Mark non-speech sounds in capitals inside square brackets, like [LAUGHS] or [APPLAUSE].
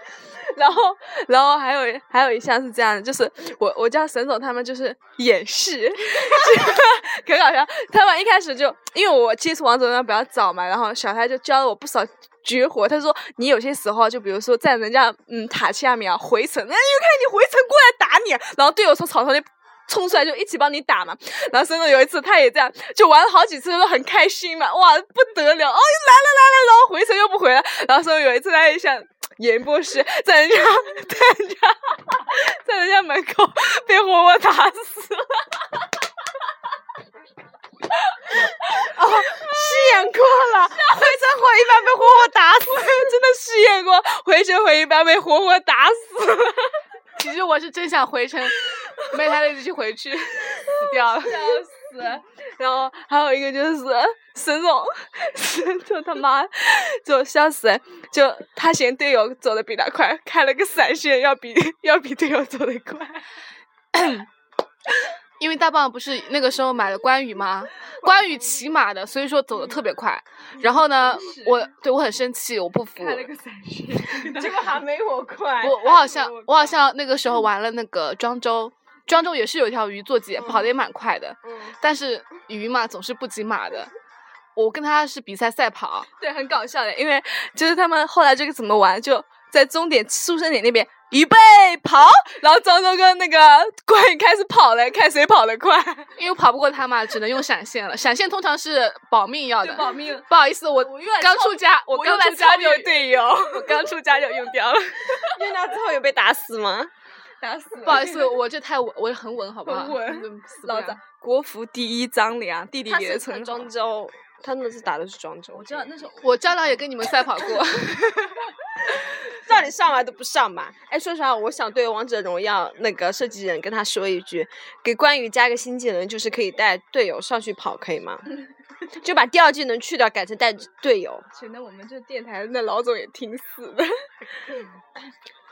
然后然后还有还有一项是这样的，就是我我叫沈总他们就是演 [LAUGHS] 示，可搞笑。他们一开始就因为我接触王者荣耀比较早嘛，然后小蔡就教了我不少。绝活，他说你有些时候，就比如说在人家嗯塔下面啊回城，那、哎、又看你回城过来打你，啊然后队友从草丛里冲出来就一起帮你打嘛。然后沈总有一次他也这样，就玩了好几次都很开心嘛，哇不得了哦来了来了，然后回城又不回来，然后沈总有一次他也想演播室在人家在人家在人家门口被活活打死了，哦饰演过了，回城火一般被活活打死。 [LAUGHS] 真的试验过回城回一班被活活打死了。 [LAUGHS] 其实我是真想回城，没来得及回去，死掉了。然后还有一个就是沈总， [LAUGHS] 沈总他妈就笑死了，就他嫌队友走的比他快，开了个闪现要比要比队友走的快。因为大棒不是那个时候买了关羽吗？关羽骑马的，所以说走的特别快。嗯然后呢，我对我很生气，我不服。结果还没我快我我好像我好像那个时嗯候玩了那个庄周，庄周也是有一条鱼坐骑，跑嗯得也蛮快的，但是鱼嘛总是不及 [LAUGHS] 马的。我跟他是比赛赛跑，对，很搞笑的，因为就是他们后来这个怎么玩，就在终点出生点那边预备跑，然后庄周跟那个关羽开始跑了，看谁跑得快。因为跑不过他嘛，只能用闪现了。闪现通常是保命要的。命。不好意思，我刚出家，我我刚用来出家交就流队友，我刚出家就用掉 [LAUGHS] 了，用到之后有被打死吗？打死了不好意思，我这太稳，我很稳，好不好？很稳嗯，死不老了张，国服第一张良，弟弟他也是成长从庄周，他那次打的是庄周。我知道，我张良也跟你们赛跑过。让你 [LAUGHS] 上来都不上吧？哎，说实话，我想对王者荣耀那个设计人跟他说一句，给关羽加个新技能，就是可以带队友上去跑，可以吗？ [LAUGHS] 就把第二技能去掉，改成带队友。显得我们这电台那老总也挺死的。 [LAUGHS]